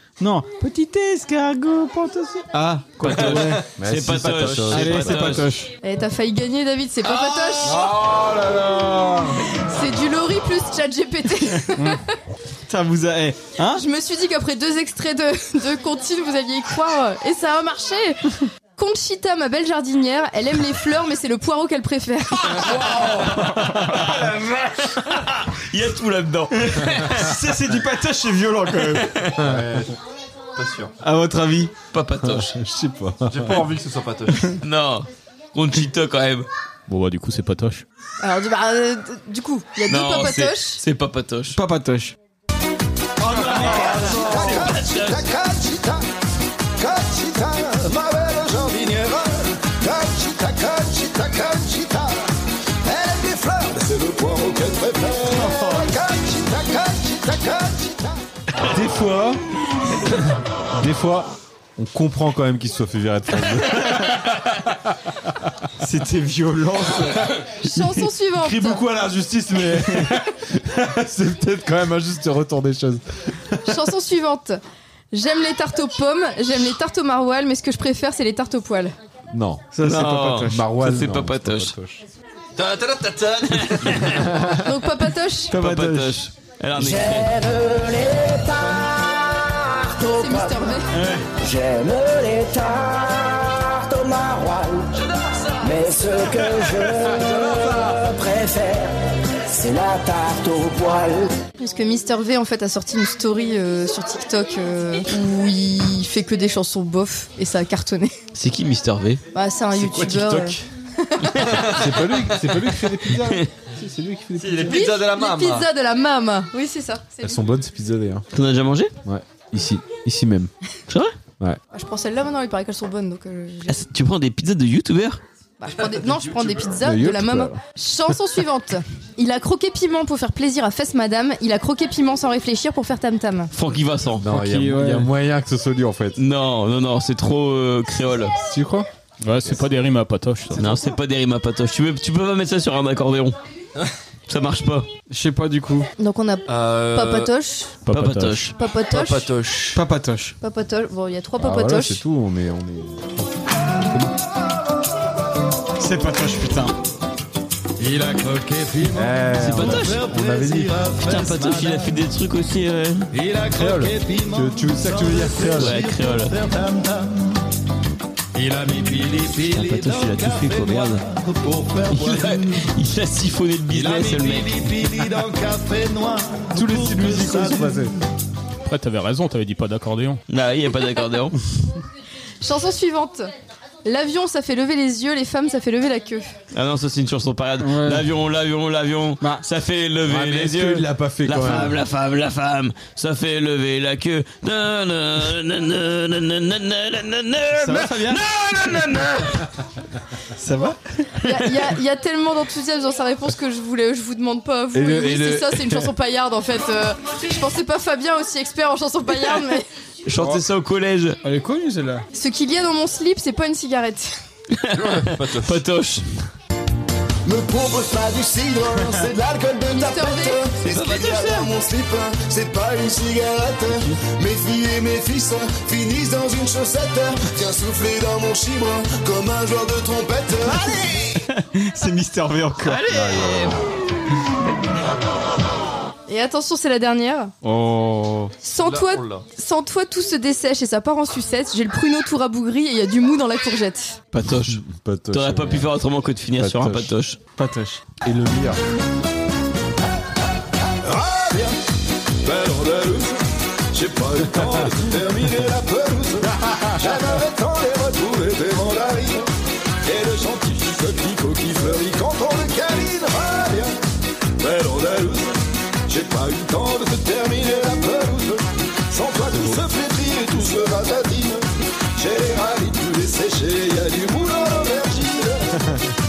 Non. Petit escargot, pantoche. Ah, quoi Patoche. ouais. Mais C'est si, Patoche Allez, c'est Patoche patoche. Eh, t'as failli gagner, David, c'est pas patoche. Ah. Oh là là C'est du Lori plus ChatGPT. Ça vous a. eh, Hein Je me suis dit qu'après deux extraits de, de Contine, vous alliez y croire. Et ça a marché. Conchita, ma belle jardinière, elle aime les fleurs, mais c'est le poireau qu'elle préfère. Il y a tout là-dedans Ça, c'est du patoche, c'est violent quand même. Pas sûr. À votre avis Pas Patoche Je sais pas. J'ai pas envie que ce soit patoche. Non Conchita quand même Bon, bah, du coup, c'est Patoche. Alors, du, bah, euh, du coup, il y a deux pas Non, c'est patoches. c'est pas Patoche Pas patoche. La cachita, cachita, ma belle jardinière. Cachita, cachita, cachita. Elle aime les fleurs, mais c'est le poireau qu'elle préfère. Cachita, cachita, cachita. Des fois... Des fois... On comprend quand même qu'il se soit fait virer de France deux. C'était violent. Chanson Il crie suivante. beaucoup à l'injustice, mais c'est peut-être quand même injuste de retour des choses. Chanson suivante. J'aime les tartes aux pommes, j'aime les tartes aux maroilles, mais ce que je préfère, c'est les tartes aux poils. Non. Ça, c'est Non. pas patoche. Marouane, Ça, c'est non, pas patoche. Ta ta ta ta ta. Donc, pas patoche, Pas Pas patoche. Patoche Elle en est J'aime les tartes aux c'est Mister pommes. V. J'aime les tartes au maroilles. Mais ce que je préfère, c'est la tarte au poil. Parce que Mister V en fait a sorti une story euh, sur TikTok euh, où il fait que des chansons bof et ça a cartonné. C'est qui Mister V Bah c'est un youtubeur. euh, C'est pas lui, c'est pas lui qui fait des pizzas. Si, c'est lui qui fait des pizzas. Les pizzas de la Les maman. pizzas de la mam. Oui, c'est ça. c'est Elles lui. sont bonnes ces pizzas d'ailleurs. T'en as déjà mangé Ici, ici même. C'est vrai Ah, Je prends celle-là maintenant, il paraît qu'elles sont bonnes. Donc, euh, j'ai- Ah, c'est- Tu prends des pizzas de youtubeurs Bah, je prends des- Non, je prends des pizzas Le de la youtubeur. maman. Chanson suivante. Il a croqué piment pour faire plaisir à Fesse Madame. Il a croqué piment sans réfléchir pour faire Tam Tam. Francky Vincent. Non, il y a- Ok, il y, ouais. a moyen que ce soit lui en fait. Non, non, non, c'est trop euh, créole. Tu crois Ouais, c'est pas des rimes à patoche, ça. Non, c'est pas des rimes à patoche. Tu peux, tu peux pas mettre ça sur un accordéon. Ça marche pas. Je sais pas du coup. Donc on a Euh, Papatoche, Pas patoche. Papotoche, Papatoche. Papatoche. Papatoche. Bon, il y a trois Ah, voilà, Papotoches. c'est tout, on est. On est... C'est Patoche, putain. Il a croqué piment. Eh, C'est patoche. on avait dit. Putain, patoche, il a fait des trucs aussi. ouais. Il a croqué piment. Tu- tu- c'est ça que tu veux dire, créole. Ouais, créole. Il a mis pili pili. Putain, Patoche, il a dans tout fait, quoi, café noir Pour faire Il a, boire une il a siphonné le Il a mis business, le mec. pili pili dans le café noir. Tous les styles pour que musicaux ça sont passés. Après, t'avais raison, t'avais dit pas d'accordéon. Là, il n'y Bah a pas d'accordéon. Chanson suivante. L'avion, ça fait lever les yeux, les femmes, ça fait lever la queue. Ah non, ça, c'est une chanson parade. Ouais. L'avion, l'avion, l'avion. Bah. Ça fait lever Ah, mais les est-ce que yeux. il l'a pas fait La quand femme, même. la femme, la femme, ça fait lever la queue. Na, na, na, na, na, na, na, na, na, na, Ça va, Fabien na, na, na. Ça va Il y a- il y, a- il y a tellement d'enthousiasme dans sa réponse que je voulais, je vous demande pas. à Vous, Et le- Oui, et c'est le- ça, c'est une chanson paillarde en fait. Euh, je pensais pas Fabien aussi expert en chanson paillarde, mais Chantez ça au collège. Elle est connue celle-là. ce qu'il y a dans mon slip, c'est pas une cigarette. Patoche. Me propose pas du cidre, c'est de l'alcool de ta Mr. pète. Et ce qu'il y a dans mon slip, c'est pas une cigarette. Mes filles et mes fils finissent dans une chaussette. Tiens, souffler dans mon chibre comme un joueur de trompette. Allez! C'est Mister V encore. Et attention, c'est la dernière. Oh. Sans toi, on l'a. sans toi, tout se dessèche et ça part en sucette. J'ai le pruneau tout rabougri et il y a du mou dans la courgette. Patoche. Patoche, T'aurais pas ouais. pu faire autrement que de finir sur un patoche. Patoche. Et le meilleur. Reviens, peur de loose. J'ai pas le temps de terminer la pelouse. J'aimerais tant les retrouver des mandarines. Et le gentil petit picot qui fleurit quand on le câline. Reviens, peur de loose. J'ai pas eu le temps de terminer la pelouse. Sans toi tout se flétrit et tout se ratatine. J'ai les rallyes tous les séchés, y a du boulot à l'aubergine.